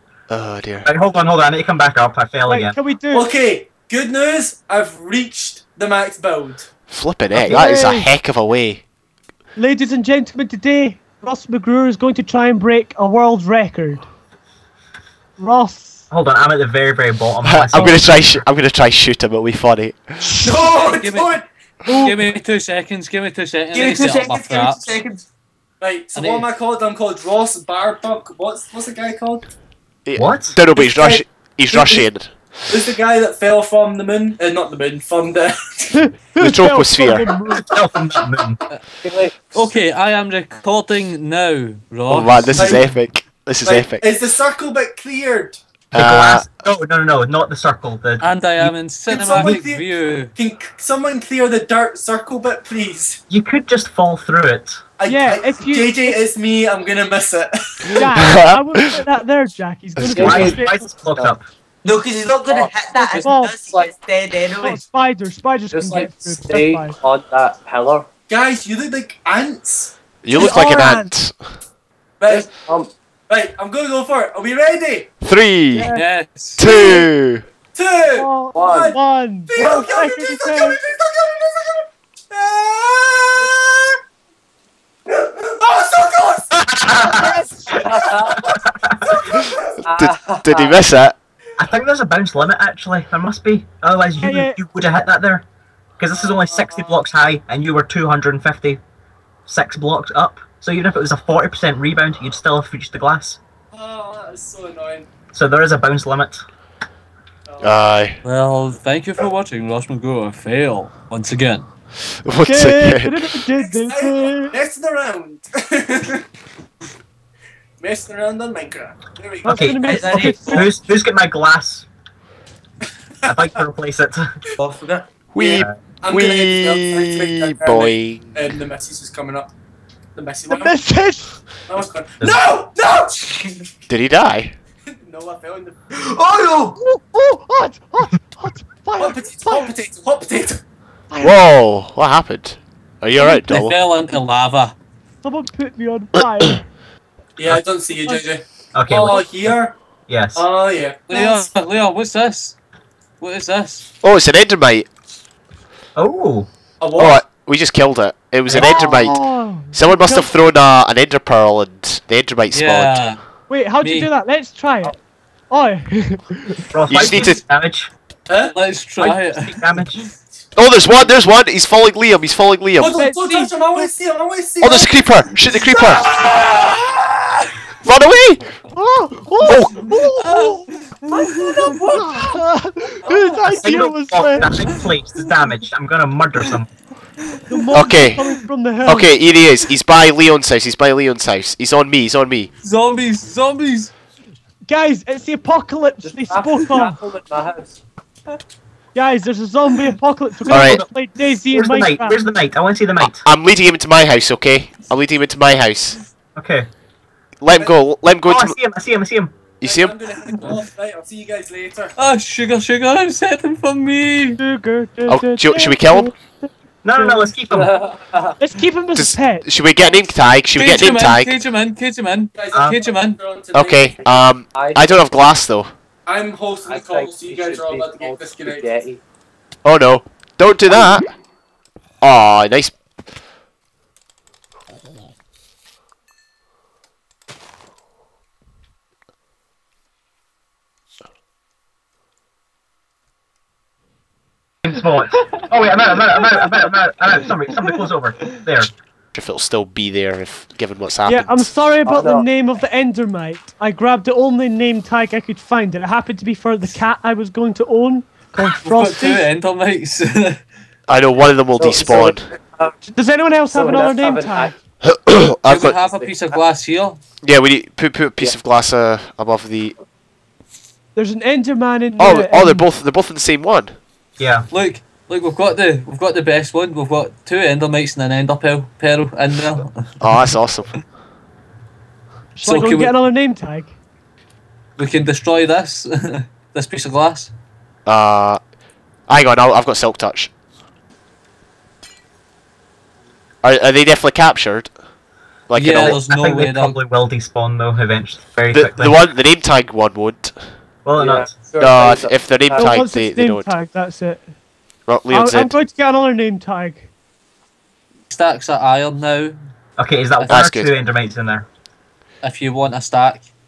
Oh dear. Right, hold on, hold on. I need to come back up. I fell Right, again. can we do? Okay, good news. I've reached the max build. Flipping heck, that is a heck of a way. Ladies and gentlemen, today Ross McGrew is going to try and break a world record. Ross. Hold on, I'm at the very, very bottom. I'm gonna try. Sh- I'm gonna try shoot him. It'll be funny. No, Give me- don't. Give me two seconds. Give me two seconds. Give me two set up my seconds. Give me two seconds. Right, so I what am I called? I'm called Ross Barbuck. What's what's the guy called? What? Don't know, but he's This guy- Russian. He's Russian. Who's the guy that fell from the moon? Uh, not the moon, from the. The troposphere. Fell from that moon. Really? Okay, I am recording now, Ross. Oh man, this is Like- epic. This is Right, epic. Is the circle bit cleared? The Uh, glass. No, no, no, no, not the circle. The And I am in someone cinematic clear- view. Can c- someone clear the dirt circle bit, please? you could just fall through it. I, Yeah, I- if you- JJ, it's me. I'm gonna miss it. Jack, I wouldn't put that there, Jack. He's going to That's go Why, straight is this up? No, because he's not going to Oh, hit that. If oh, he does, he gets dead anyway. Oh, spider. Spiders Just can like get through. stay That's on that pillar. Guys, you look like ants. you look like an Alright. ant. Right, Just um, right. I'm gonna go for it. Are we ready? Three, Yeah. Yes. two. Two. Oh, One. one. Please don't kill me. Second Please don't kill me. Please don't kill me. Please don't kill me. Ah! Oh, so close! Did, did he miss it? I think there's a bounce limit actually. There must be. Otherwise, you, Yeah, yeah. you would have hit that there. Because this is only 60 blocks high, and you were 256 blocks up. So even if it was a 40% rebound, you'd still have reached the glass. Oh, that is so annoying. So there is a bounce limit. Aye. Well, thank you for watching Ross McGrew fail once again. Once again. Messing around. Messing around on Minecraft. There we go. Okay, is that okay. Who's who's got my glass? I'd like to replace it. Oh, forget. Wee, Yeah. I'm gonna head outside to make wee boy. turn, And the missus is coming up. The messy The one. message. That was gone. No! No! Did he die? no, I fell in the. Oh Oh, oh, hot, hot, hot. Fire, Hot potato, hot potato, hot potato. Whoa! What happened? Are you alright, They Double? fell into lava. Someone put me on fire. Yeah, I don't see you, JJ. Okay. Oh, well, here? yes. Oh, yeah. Leo, Leo, what's this? What is this? Oh, it's an endermite. oh. A Oh, what? we just killed it. It was an oh. endermite. Oh. Someone must have thrown a, an ender pearl and the endermite spawned. Yeah. Wait, how'd you do that? Let's try it. Oh, Ross, You just need to- damage. Huh? Let's try it. damage. Oh, there's one, there's one. He's following Liam, he's following Liam. Hold on, Let's don't touch him. I want to see him. I want to see Oh, there's a creeper! Shoot the creeper! Run away! Oh! Oh! oh, oh. Whose oh. A idea single was block this? that I placed is damaged. I'm gonna murder some. Okay. from the. Okay, here he is. He's by Leon's house. He's by Leon's house. He's on me. He's on me. Zombies, zombies. Guys, it's the apocalypse they spoke of. Apple at my house. Guys, there's a zombie apocalypse. We're Alright. gonna play Daisy Where's and the knight? Where's the knight? I want to see the knight. I'm leading him into my house. Okay, I'm leading him into my house. Okay. Let him go. Let him go Oh, I into. see him. I see him. I see him. You see him? I'm him? gonna head off. Right, I'll see you guys later. Ah, sugar, sugar, set them for me. Oh, do- should we kill him? No, no, no. Let's keep him. Let's keep him as Does- a pet. Should we get a name tag? Should we Cage get a him name in, tag? cage him in, cage him in. Guys, Uh, Cage him in. Okay. Um, I don't have glass though. I'm hosting the call, so you you guys are all about to get called disconnected. spaghetti. Oh no! Don't do that. Oh, nice. Spot. Oh wait, I'm out. I'm out. I'm out. I'm out. I'm out. I'm out. Somebody, somebody close over. There. If it'll still be there, if given what's happened. Yeah, I'm sorry about no. the name of the Endermite. I grabbed the only name tag I could find, and it happened to be for the cat I was going to own, called We've two Frosty. endermites. I know one of them will So- so- despawn. Does anyone else have another name tag? I've Do we got. have a piece of glass here? Yeah, we need put put a piece of glass uh, above the. There's an Enderman in Oh, the, oh, they're um, both they're both in the same one. Yeah. Look, look, we've got the we've got the best one. We've got two endermites and an ender pearl, pearl in there. Oh, that's awesome. Shall I so go can and we- get another name tag? We can destroy this this piece of glass. Uh, hang on, I'll, I've got silk touch. Are, are they definitely captured? Like in Yeah, there's I no think way they they'll- probably will despawn though eventually, very the, quickly. the one the name tag one won't. Yeah, not? No, if, if they're name Oh, tagged, they, they name don't. tag, that's it. Well, Leon I'll, I'm going to get another name tag. Stacks of iron now. Okay, is that one That's or good. two endermites in there? If you want a stack.